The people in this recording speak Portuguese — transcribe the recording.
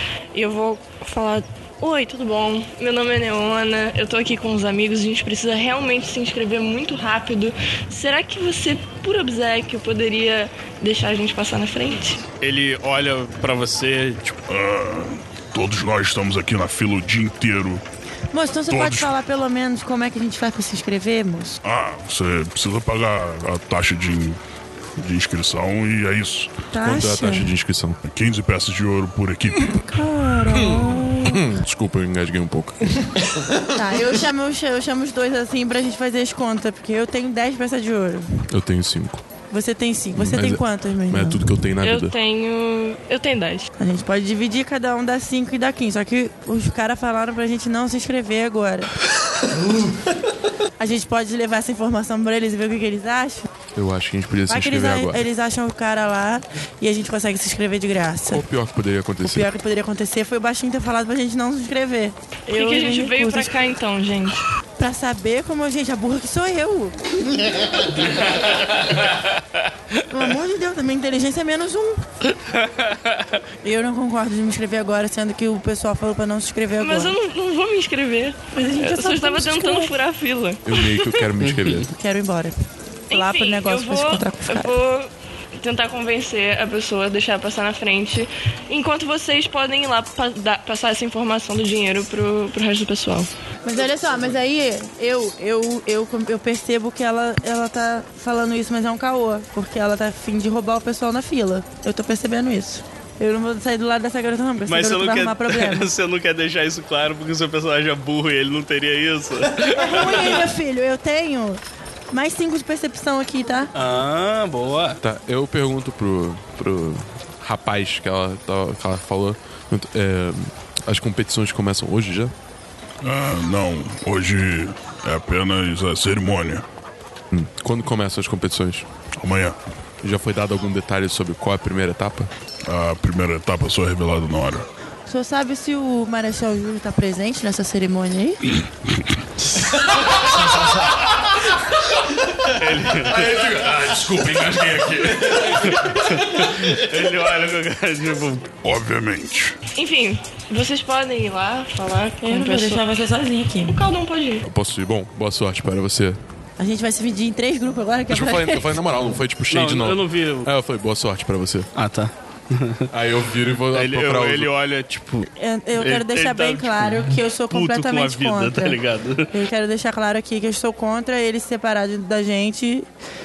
e eu vou falar: Oi, tudo bom? Meu nome é Neona, eu tô aqui com os amigos, a gente precisa realmente se inscrever muito rápido. Será que você, por obséquio, poderia deixar a gente passar na frente? Ele olha pra você, tipo. "Ah, Todos nós estamos aqui na fila o dia inteiro. Moço, então você Todos. pode falar pelo menos como é que a gente faz pra se inscrever, moço? Ah, você precisa pagar a taxa de, de inscrição e é isso. Taxa? Quanto é a taxa de inscrição? 15 peças de ouro por equipe. Desculpa, eu engasguei um pouco. Tá, eu chamo, eu chamo os dois assim pra gente fazer as contas, porque eu tenho 10 peças de ouro. Eu tenho cinco. Você tem 5. Você Mas tem é- quantas, meu Mas é irmão? tudo que eu tenho na vida. tenho. Eu tenho 10. A gente pode dividir, cada um dá 5 e dá 15. Só que os caras falaram pra gente não se inscrever agora. a gente pode levar essa informação pra eles e ver o que, que eles acham. Eu acho que a gente podia se Vai que eles, inscrever agora. eles acham o cara lá e a gente consegue se inscrever de graça. Qual o pior que poderia O acontecer? pior que poderia acontecer foi o baixinho ter falado pra gente não se inscrever. Por que, que a gente veio pra cá então, gente? Pra saber como, gente, a burra que sou eu. Pelo amor de Deus, a minha inteligência é menos um. Eu não concordo de me inscrever agora, sendo que o pessoal falou pra não se inscrever agora. Mas eu não, não vou me inscrever. Mas a gente já eu sabe só como estava se tentando inscreve. furar a fila. Eu meio que eu quero me inscrever. Quero ir embora. Lá pro negócio eu pra se vou- encontrar com os Eu caras. vou tentar convencer a pessoa a deixar passar na frente, enquanto vocês podem ir lá pa- dar- passar essa informação do dinheiro pro, pro resto do pessoal. Mas olha só, mas aí eu, eu, eu, eu percebo que ela, ela tá falando isso, mas é um caô. Porque ela tá afim de roubar o pessoal na fila. Eu tô percebendo isso. Eu não vou sair do lado dessa garota, não, porque essa Mas você garota não, vai quer, arrumar problema. você não quer deixar isso claro porque o seu personagem é burro e ele não teria isso. Ruim, meu filho, eu tenho mais cinco de percepção aqui, tá? ah, boa. Tá, eu pergunto pro, pro rapaz que ela, tá- que ela falou. pergunto, é, as competições começam hoje já? Ah, não. Hoje é apenas a cerimônia. Hum, Quando começam as competições? Amanhã. Já foi dado algum detalhe sobre qual é a primeira etapa? A primeira etapa só é revelada na hora. O senhor sabe se o Marechal Júlio tá presente nessa cerimônia aí? Ele fica, ah, desculpa, engasguei aqui. Ele olha com a cara tipo. Obviamente. Enfim, vocês podem ir lá falar com Eu não a vou pessoa. deixar você sozinha aqui. O Caldão pode ir. Eu posso um ir? Bom, boa sorte para você. A gente vai se dividir em três grupos agora, que é Acho que eu pra- falei, eu falei na moral, não foi tipo shade, não. Não, eu não vi. Aí eu falei, boa sorte para você. Ah, tá. Aí eu viro e vou Ele, procurar eu- o- ele olha, tipo. Eu, eu Ele- quero deixar ele tá, bem tipo, claro que eu sou puto com a completamente vida, contra. tá ligado? Eu quero deixar claro aqui que eu estou contra ele se separar de- da gente,